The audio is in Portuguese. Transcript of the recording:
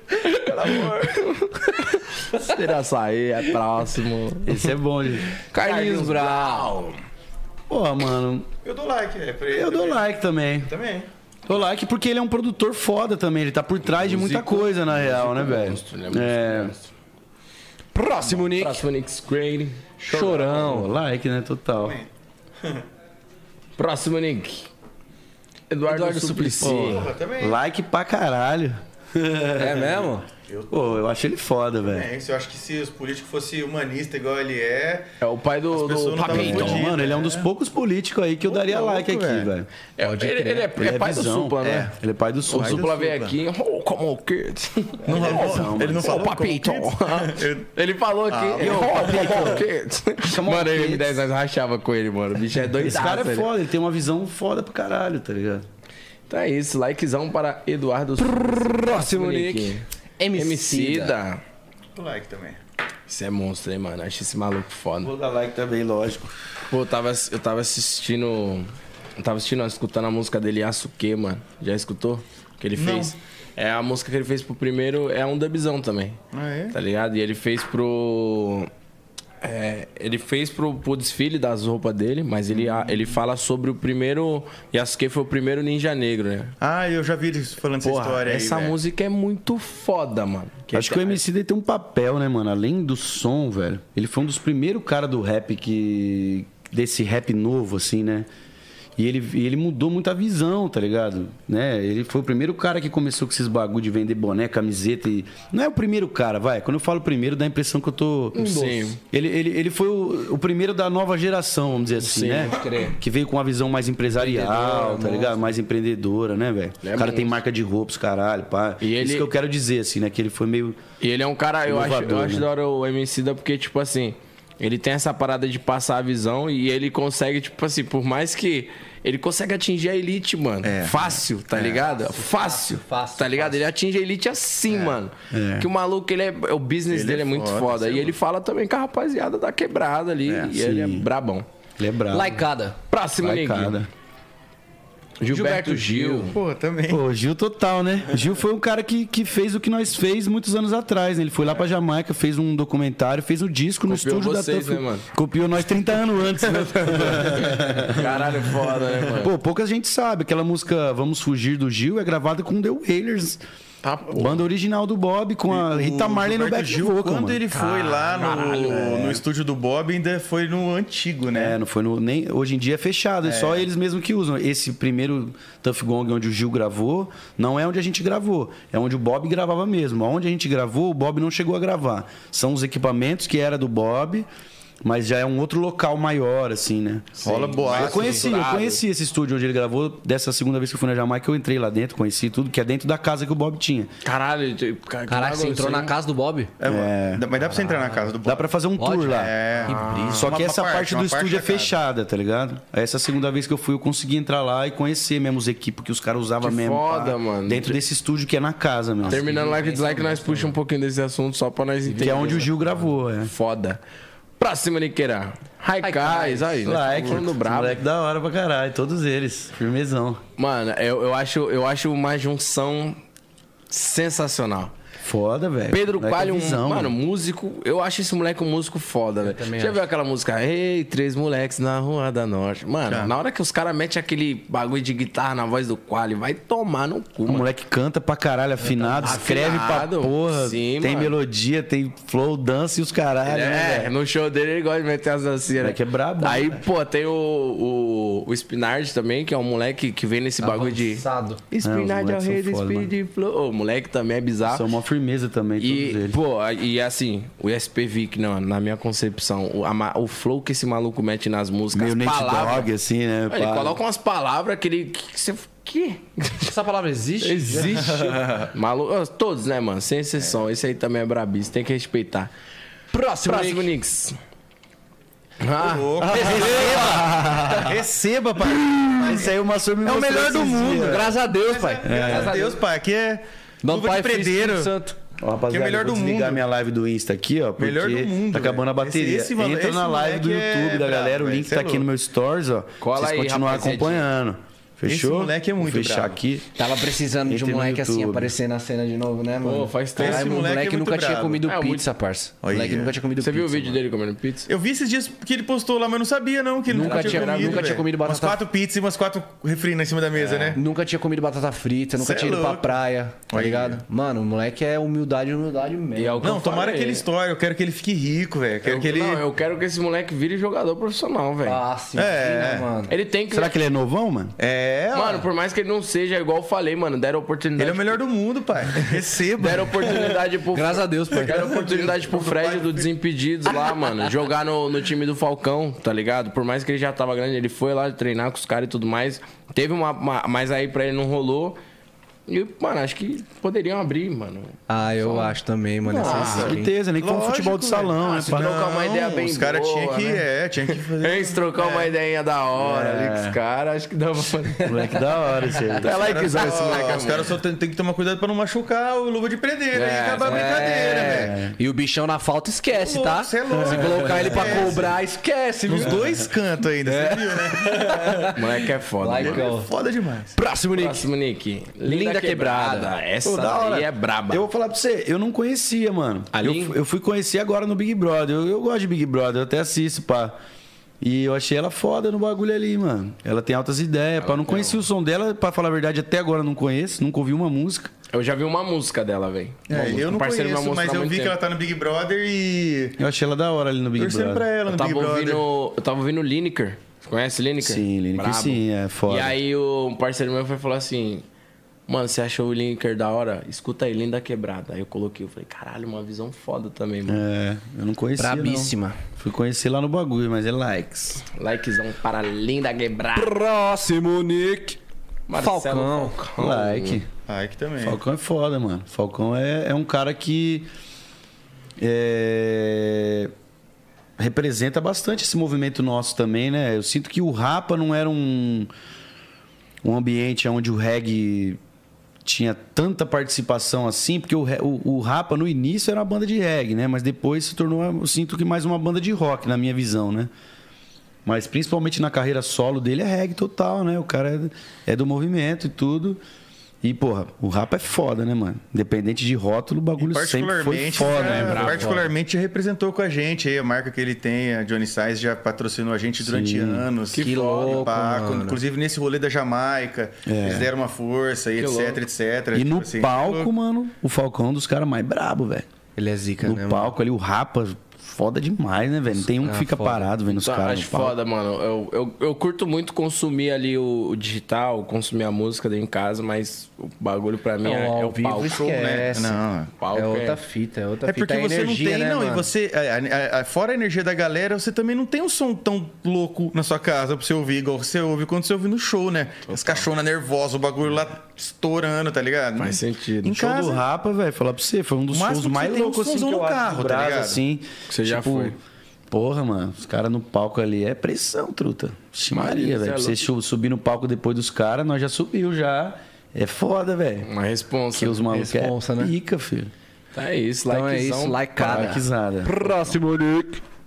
Pelo amor. Será sair, é próximo. Esse é bom, gente. Carlinhos Brown. Pô, mano, Eu dou like, é. pra ele eu dou também. like também. Também. Dou like porque ele é um produtor foda também. Ele tá por trás de muita coisa, na real, né, velho? monstro, ele é monstro, É. Próximo, Nick. Próximo Nick Crane. Pô, Chorão. like, né? Total. Próximo Nick. Eduardo, Eduardo Suplicy. Suplicy. Porra, também. Like pra caralho. É mesmo? Pô, eu acho ele foda, velho. É isso, eu acho que se os políticos fossem humanistas igual ele é, É o pai do, do pessoas não Papinho. tavam Então, Fudido, mano, ele é um dos né? poucos políticos aí que eu daria like aqui, velho. velho. É, ele, ele é, ele é pai do Supla, é, né? Ele é pai do Supla. O Supla veio aqui. Oh, come on, kids. Não rolou? ele não um falou? oh, papito. ele falou aqui. Ah, oh, kids. Come on, Mano, eu e kids. M10 nós rachava com ele, mano. O bicho é doido. Esse cara é foda, ele tem uma visão foda pra caralho, tá ligado? Então é isso, likezão para Eduardo Próximo nick. MC da. Emicida. O like também. Isso é monstro, hein, mano? Acho esse maluco foda. Vou dar like também, lógico. Pô, eu tava, eu tava assistindo. Eu tava assistindo, não, escutando a música dele, Yasuke, mano. Já escutou? Que ele fez? É a música que ele fez pro primeiro, é um dubzão também. Ah, é? Tá ligado? E ele fez pro. é, ele fez pro, pro desfile das roupas dele, mas ele, a- ele fala sobre o primeiro. Yasuke foi o primeiro ninja negro, né? Ah, eu já vi eles falando Porra, essa história aí. essa velho. música é muito foda, mano. Acho que o MC daí tem um papel, né, mano? Além do som, velho. Ele foi um dos primeiros caras do rap que. desse rap novo, assim, né? E ele, e ele mudou muito a visão, tá ligado? Né? Ele foi o primeiro cara que começou com esses bagulho de vender boné, camiseta e. Não é o primeiro cara, vai. Quando eu falo primeiro, dá a impressão que eu tô. Sim. Ele, ele, ele foi o, o primeiro da nova geração, vamos dizer assim, Sim, né? pode crer. Que veio com uma visão mais empresarial, tá ligado? Mais empreendedora, né, velho? É o cara tem monstro. marca de roupas, caralho, pá. E ele- Isso que eu quero dizer, assim, né? Que ele foi meio. E ele é um cara, eu acho, Inovador, eu acho né? da hora o MC da porque, tipo assim, ele tem essa parada de passar a visão e ele consegue, tipo assim, por mais que. Ele consegue atingir a elite, mano. Fácil, tá ligado? Fácil, fácil, Tá ligado? Ele atinge a elite assim, mano. Que o maluco, ele é. O business dele é, muito foda. E ele fala também com a rapaziada da quebrada ali. e ele é brabão. Ele é brabo. Likeada. Próximo, neguinho. Laicada. Gilberto, Gilberto Gil. Porra, também. Pô, o Gil total, né? O Gil foi um cara que, que fez o que nós fez muitos anos atrás, né? Ele foi lá pra Jamaica, fez um documentário, fez um disco no Copiou estúdio vocês, da Tuff. né, mano? Copiou nós 30 anos antes, né? Caralho, foda, né, mano? Pô, pouca gente sabe. Aquela música Vamos Fugir do Gil é gravada com The Wailers. Tá, pô. Banda original do Bob com a Rita O Marley no Gilberto back Gil, vocal, Quando mano. ele foi lá no, no estúdio do Bob, ainda foi no antigo, né? É, não foi no, nem hoje em dia é fechado, é. só eles mesmos que usam. Esse primeiro Tuff Gong onde o Gil gravou, não é onde a gente gravou, é onde o Bob gravava mesmo. Onde a gente gravou, o Bob não chegou a gravar. São os equipamentos que era do Bob, mas já é um outro local maior assim, né? Rola boato. Eu conheci, eu conheci esse estúdio onde ele gravou. Dessa segunda vez que eu fui na Jamaica, eu entrei lá dentro, conheci tudo, que é dentro da casa que o Bob tinha. Caralho, tu- cara, que Caralho, você bagulho, entrou isso na aí. casa do Bob? É, mano, dá- mas dá pra você entrar na casa do Dá Bob. pra fazer um Pode? tour lá. É. Só Uma- que uma essa parte, do uma estúdio é da casa. fechada, tá ligado? Essa segunda vez que eu fui, eu consegui entrar lá e conhecer mesmo os equipes que os caras usavam Que mesmo. foda, mano. Dentro desse estúdio que é na casa mesmo. Terminando like e dislike, nós puxamos um pouquinho desse assunto só pra nós entender. que é onde o Gil gravou, é. Foda. Próximo, Niqueira. Raikais, aí. nós tamo Like, falando esse né? brabo. moleque da hora pra caralho, todos eles. Firmezão. Mano, eu, eu, acho, eu acho uma junção sensacional. Foda, velho. Pedro Moleque é Coelho, um- visão, mano, músico. Eu acho esse moleque um músico foda, velho. também Já viu aquela música? Ei, três moleques na Rua da Norte. Mano, na hora que os caras metem aquele bagulho de guitarra na voz do Quali, vai tomar no cu, O um mano. moleque canta pra caralho, afinado, escreve Afinado, pra porra. sim, tem mano. melodia, tem flow, dança e os caralho, né, É, velho? no show dele ele gosta de meter as dancinhas. né? Moleque é brabo, Aí, pô, tem o, o, o Spinard também, que é um moleque que vem nesse bagulho de. Avançado. Spinard É, é o os moleques rei do são foda, Speed Flow. O moleque também é bizarro. São uma firmeza também, todos E, eles. pô, e assim, o SP Vic, não, na minha concepção, o, a ma- o flow que esse maluco mete nas músicas, Meio as Nate palavras. Dogg, assim, né? ele pá. coloca umas palavras que ele. Que você. Que? Essa palavra existe? Existe. maluco. ah, Todos, né, mano? Sem exceção. Esse aí também é brabíssimo, tem que respeitar. Próximo, Próximo, nick. Nix. Ah, Ah. Receba, pai. Isso aí o Massor me É o melhor do mundo. Graças a Deus, pai. É. Graças a Deus, pai. Aqui é Não luva de predeiro. Santo. Ó, rapaziada, Que é o melhor eu vou do desligar mundo. minha live do Insta aqui, ó, porque Melhor do mundo, tá acabando a velho. bateria. Esse- esse mole- Entra na esse live do moleque é YouTube da galera, o brabo, link velho. Cê tá é aqui no meu stories, ó. Cola Vocês aí, continuar rapaziadinha. acompanhando. Fechou? Esse moleque é muito Vou fechar brabo. aqui. Tava precisando de Entrei um no moleque assim YouTube. aparecer na cena de novo, né, mano? Pô, faz tempo. Caralho, Esse o moleque moleque é muito nunca tinha brabo. comido É, muito- pizza, parça. O Olha moleque aí. nunca tinha comido pizza. Você viu o vídeo mano. dele comendo pizza? Eu vi esses dias que ele postou lá, mas eu não sabia, não, que ele Nunca nunca, tinha, tinha- comido. nunca tinha velho. comido batata- Umas quatro pizzas e umas quatro refri lá em cima da mesa, né? Nunca tinha comido batata frita, nunca Cê é tinha ido pra louco. praia, tá Olha aí. ligado? Mano, o moleque é humildade, humildade E é mesmo. o que Não, eu tomara falei. que ele estoure. Eu quero que ele fique rico, velho. Quero Eu- que ele. Não, eu quero que esse moleque vire jogador profissional, velho. Ah, sim, É. sim, mano. Ele tem que. Será que ele é novão, mano? É, Mano, por mais que ele não seja é igual eu falei, mano, deram oportunidade. ele é o melhor do mundo, pai. Receba. Deram oportunidade pro. Graças a Deus, pai. Deram oportunidade pro Fred do Desimpedidos lá, mano. Jogar no, no time do Falcão, tá ligado? Por mais que ele já tava grande, ele foi lá treinar com os caras e tudo mais. Teve uma, uma- Mas aí pra ele não rolou. E, mano, acho que poderiam abrir, mano. Ah, eu acho também, mano. é assim. essa Com música aí. certeza, nem como Lógico, um futebol de velho. Ah, salão, né? pra Ah, trocar uma ideia bem Os caras boa, tinham que. né? É, tinha que fazer. Eles trocar uma ideinha da hora ali com os caras, acho que dá pra fazer. Moleque da hora, isso aí. Até lá e quiser esse moleque. Ó, os caras só tem, tem que tomar cuidado pra não machucar o luva de prender, né? E acabar a brincadeira, velho. É. E o bichão na falta esquece, Louco, tá? cê é louco. Se colocar ele pra Esquece. cobrar, esquece. Nos viu? dois cantos ainda, você viu, né? Moleque é foda. Like, mano. ó. Foda demais. Próximo, Nick. Próximo, Nick. Linda, Linda quebrada. Quebrada. Essa Pô, da hora. daí é braba. Eu vou falar pra você, eu não conhecia, mano. Ali? Eu, fu- eu fui conhecer agora no Big Brother. Eu, eu gosto de Big Brother, eu até assisto, pá. E eu achei ela foda no bagulho ali, mano. Ela tem altas ideias, pá. Não conheci um o som dela, pra falar a verdade, até agora eu não conheço, nunca ouvi uma música. Eu já vi uma música dela, velho. Uma É, música, eu um não parceiro meu conheço, mostrou mas há eu muito vi que tempo. ela tá no Big Brother e. Eu achei ela da hora ali no Big Torcendo pra Brother. ela no Eu Big tava Brother. ouvindo. Eu tava ouvindo Lineker. Você conhece Lineker? Sim, Lineker Brabo. sim, é foda. E aí o um parceiro meu foi falar assim. Mano, você achou o Lineker da hora? Escuta aí, Linda Quebrada. Aí eu coloquei, eu falei, caralho, uma visão foda também, mano. É, eu não conhecia. não. Brabíssima. Fui conhecer lá no bagulho, mas é likes. Likezão para Linda Quebrada. Próximo, Nick. Marcelo Falcão. Oh. like. Ah, aqui também. Falcão é foda, mano. Falcão é, é um cara que é, representa bastante esse movimento nosso também, né? Eu sinto que o Rapa não era um, um ambiente onde o reggae tinha tanta participação assim, porque o, re- o, o Rapa no início era uma banda de reggae, né? Mas depois se tornou, eu sinto que mais uma banda de rock, na minha visão, né? Mas principalmente na carreira solo dele é reggae total, né? O cara é, é do movimento e tudo. E, porra, o rapa é foda, né, mano? Independente de rótulo, o bagulho sempre foi particularmente, foda, já- né? brabo? particularmente já representou com a gente aí, a marca que ele tem, a Johnny Size já patrocinou a gente durante anos. Que foda, louco, pá. mano. Inclusive nesse rolê da Jamaica, eles deram uma força e etc, louco. etc. E Tipo no assim, palco, mano, o Falcão é um dos caras mais brabo, velho. Ele é zica, No né? mano? palco ali, o rapa, foda demais, né, velho? Não tem um que fica parado vendo os Tá, caras acho no palco. foda, mano. Eu, eu, eu curto muito consumir ali o, o digital, consumir a música dentro em casa, mas o bagulho pra mim é, Não, é um ao o vivo palco. esquece. né? Não. O palco é outra é- fita, é outra É fita. porque você energia, não tem, né, não, e mano? você, é, a- a- a- fora a energia da galera, você também não tem um som tão louco na sua casa pra você ouvir, igual você ouve quando você ouve no show, né? As caixonas nervosas, o bagulho lá estourando, tá ligado? Faz sentido. Em O show do casa, Rapa, velho, falar pra você, foi um dos O máximo shows que mais você tem é um loucos assim, que somzão eu no acho do carro, tá Brasa, ligado? assim. Você já foi. Porra, mano, os caras no palco ali é pressão, truta. Vixe Maria, Maria, velho. Pra você é você chu- subir no palco depois dos caras, nós já subiu já. É foda, velho. Uma responsa. Que os malucos Responsa, é né? pica, filho. Tá é isso, Então é likezão. isso, likeada. Paraquizada. Próximo, Nick.